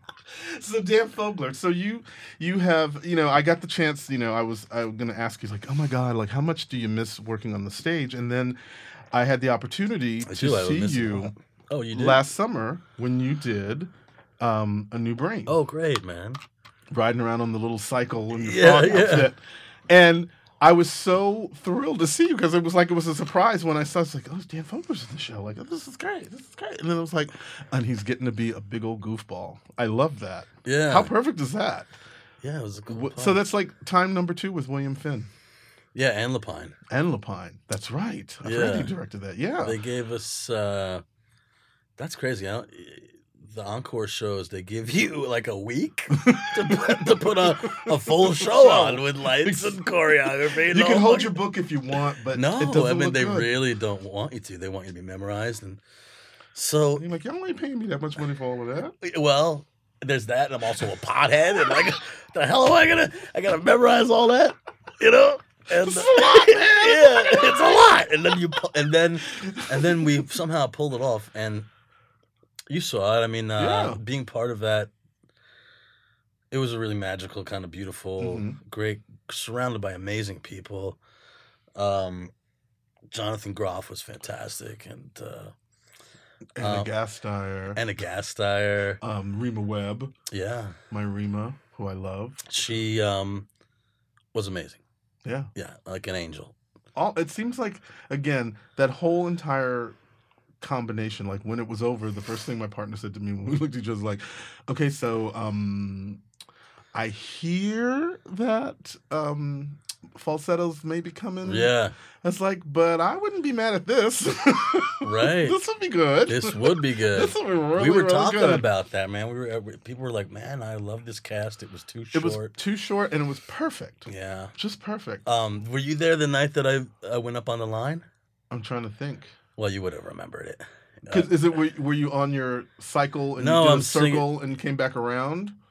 So Dan Fogler, so you you have, you know, I got the chance, you know, I was I was gonna ask you like, oh my god, like how much do you miss working on the stage? And then I had the opportunity I to do, see miss it a you. Oh, you did. last summer when you did um, a new brain. oh, great, man. riding around on the little cycle in the Yeah, yeah. outfit. And I was so thrilled to see you because it was like it was a surprise when I saw. It's like, oh, Dan Fogler's in the show. Like, oh, this is great. This is great. And then it was like, and he's getting to be a big old goofball. I love that. Yeah. How perfect is that? yeah, it was a. Wh- So that's like time number two with William Finn yeah, and Lapine. and Lapine. That's right. I forgot Yeah. you directed that. Yeah. They gave us. uh That's crazy. I don't, the encore shows they give you like a week to, put, to put a, a full show on with lights and choreography. and you can hold fucking- your book if you want, but No, it doesn't I mean they good. really don't want you to. They want you to be memorized, and so You're like, y'all ain't paying me that much money for all of that. well, there's that, and I'm also a pothead, and like, the hell am I gonna? I gotta memorize all that, you know? And is a lot, man. yeah, it's a lot. And then you, and then, and then we somehow pulled it off, and you saw it. I mean, uh, Yeah. being part of that, it was a really magical, kind of beautiful, Mhm. great, surrounded by amazing people. Um, Jonathan Groff was fantastic, and uh, Ana Um, Gasteyer, Ana Gasteyer, um, Rema Webb, yeah, my Rema, who I love. she um, was amazing. Yeah. Yeah, like an angel. all it seems like again that whole entire combination. Like when it was over, the first thing my partner said to me when we looked at each other was like, "Okay, so um, I hear that um, falsettos may be coming." Yeah, It's like, but I wouldn't be mad at this. Right. this would be good. this would be good. This would be really, we were really talking good. about that, man. We were uh, people were like, "Man, I love this cast. It was too short. It was too short and it was perfect. yeah. Just perfect. Um, were you there the night that I I went up on the line? I'm trying to think. Well, you would have remembered it. Uh, 'Cause is it were, were you on your cycle and No, you did I'm a singing- circle and came back around?